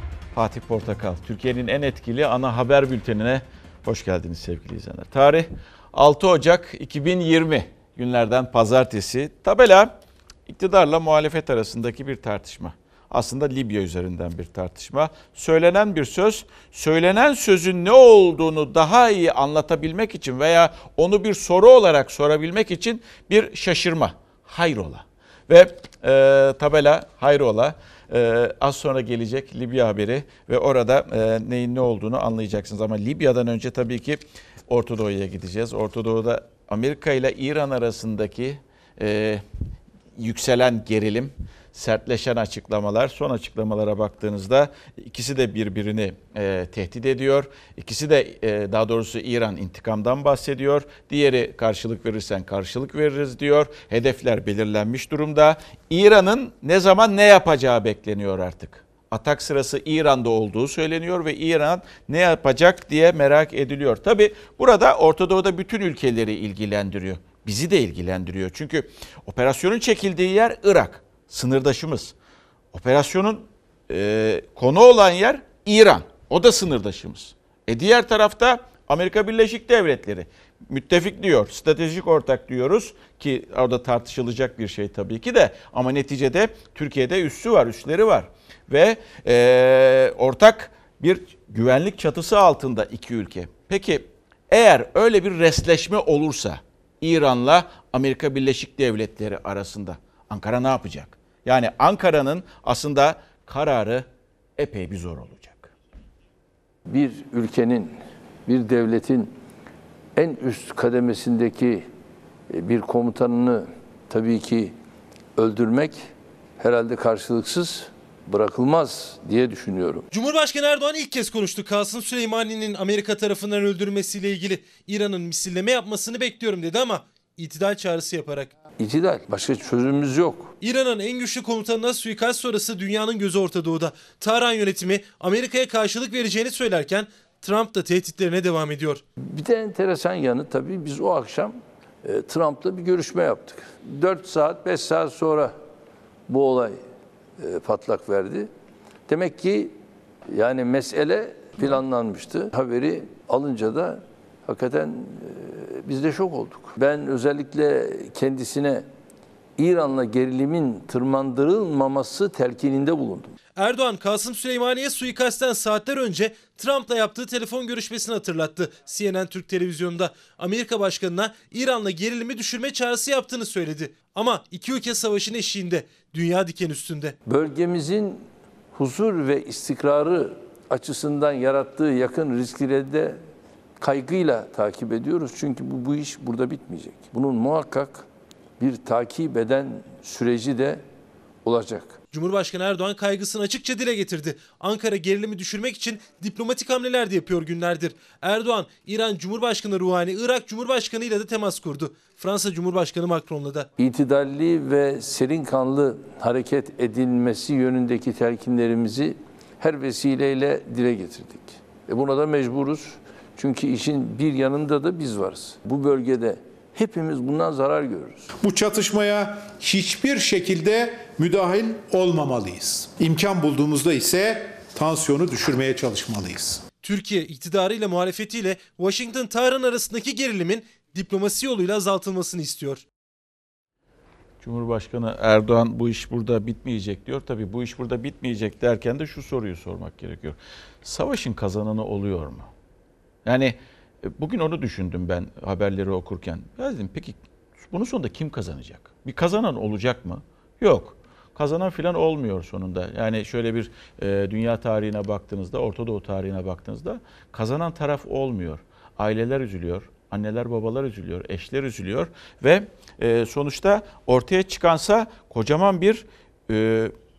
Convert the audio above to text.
Fatih Portakal. Türkiye'nin en etkili ana haber bültenine hoş geldiniz sevgili izleyenler. Tarih 6 Ocak 2020 günlerden pazartesi. Tabela iktidarla muhalefet arasındaki bir tartışma. Aslında Libya üzerinden bir tartışma. Söylenen bir söz, söylenen sözün ne olduğunu daha iyi anlatabilmek için veya onu bir soru olarak sorabilmek için bir şaşırma. Hayrola. Ve e, tabela hayrola. Ee, az sonra gelecek Libya haberi ve orada e, neyin ne olduğunu anlayacaksınız. Ama Libya'dan önce tabii ki Orta Doğu'ya gideceğiz. Orta Doğu'da Amerika ile İran arasındaki e, yükselen gerilim, sertleşen açıklamalar, son açıklamalara baktığınızda ikisi de birbirini e, tehdit ediyor. İkisi de e, daha doğrusu İran intikamdan bahsediyor. Diğeri karşılık verirsen karşılık veririz diyor. Hedefler belirlenmiş durumda. İran'ın ne zaman ne yapacağı bekleniyor artık. Atak sırası İran'da olduğu söyleniyor ve İran ne yapacak diye merak ediliyor. Tabi burada Orta Doğu'da bütün ülkeleri ilgilendiriyor. Bizi de ilgilendiriyor. Çünkü operasyonun çekildiği yer Irak sınırdaşımız. Operasyonun e, konu olan yer İran. O da sınırdaşımız. E diğer tarafta Amerika Birleşik Devletleri. Müttefik diyor, stratejik ortak diyoruz ki orada tartışılacak bir şey tabii ki de ama neticede Türkiye'de üssü var, üsleri var ve e, ortak bir güvenlik çatısı altında iki ülke. Peki eğer öyle bir resleşme olursa İran'la Amerika Birleşik Devletleri arasında Ankara ne yapacak? Yani Ankara'nın aslında kararı epey bir zor olacak. bir ülkenin, bir devletin en üst kademesindeki e, bir komutanını tabii ki öldürmek herhalde karşılıksız bırakılmaz diye düşünüyorum. Cumhurbaşkanı Erdoğan ilk kez konuştu. Kasım Süleymani'nin Amerika tarafından öldürülmesiyle ilgili İran'ın misilleme yapmasını bekliyorum dedi ama itidal çağrısı yaparak. İtidal, başka çözümümüz yok. İran'ın en güçlü komutanına suikast sonrası dünyanın gözü Orta Doğu'da. Tahran yönetimi Amerika'ya karşılık vereceğini söylerken Trump da tehditlerine devam ediyor. Bir de enteresan yanı tabii biz o akşam e, Trump'la bir görüşme yaptık. 4 saat, 5 saat sonra bu olay e, patlak verdi. Demek ki yani mesele planlanmıştı. Haberi alınca da hakikaten e, biz de şok olduk. Ben özellikle kendisine İran'la gerilimin tırmandırılmaması telkininde bulundum. Erdoğan Kasım Süleymaniye suikastten saatler önce Trump'la yaptığı telefon görüşmesini hatırlattı. CNN Türk televizyonunda Amerika Başkanı'na İran'la gerilimi düşürme çağrısı yaptığını söyledi. Ama iki ülke savaşın eşiğinde, dünya diken üstünde. bölgemizin huzur ve istikrarı açısından yarattığı yakın riskleri de kaygıyla takip ediyoruz. Çünkü bu, bu iş burada bitmeyecek. Bunun muhakkak bir takip eden süreci de olacak. Cumhurbaşkanı Erdoğan kaygısını açıkça dile getirdi. Ankara gerilimi düşürmek için diplomatik hamleler de yapıyor günlerdir. Erdoğan, İran Cumhurbaşkanı Ruhani, Irak Cumhurbaşkanı ile de temas kurdu. Fransa Cumhurbaşkanı Macron'la da. İtidalli ve serin kanlı hareket edilmesi yönündeki telkinlerimizi her vesileyle dile getirdik. E buna da mecburuz. Çünkü işin bir yanında da biz varız. Bu bölgede hepimiz bundan zarar görürüz. Bu çatışmaya hiçbir şekilde müdahil olmamalıyız. İmkan bulduğumuzda ise tansiyonu düşürmeye çalışmalıyız. Türkiye iktidarıyla muhalefetiyle Washington-Tahran arasındaki gerilimin diplomasi yoluyla azaltılmasını istiyor. Cumhurbaşkanı Erdoğan bu iş burada bitmeyecek diyor. Tabii bu iş burada bitmeyecek derken de şu soruyu sormak gerekiyor. Savaşın kazananı oluyor mu? Yani e, bugün onu düşündüm ben haberleri okurken. Dedim peki bunun sonunda kim kazanacak? Bir kazanan olacak mı? Yok. Kazanan filan olmuyor sonunda. Yani şöyle bir e, dünya tarihine baktığınızda, Orta Doğu tarihine baktığınızda kazanan taraf olmuyor. Aileler üzülüyor, anneler babalar üzülüyor, eşler üzülüyor ve e, sonuçta ortaya çıkansa kocaman bir e,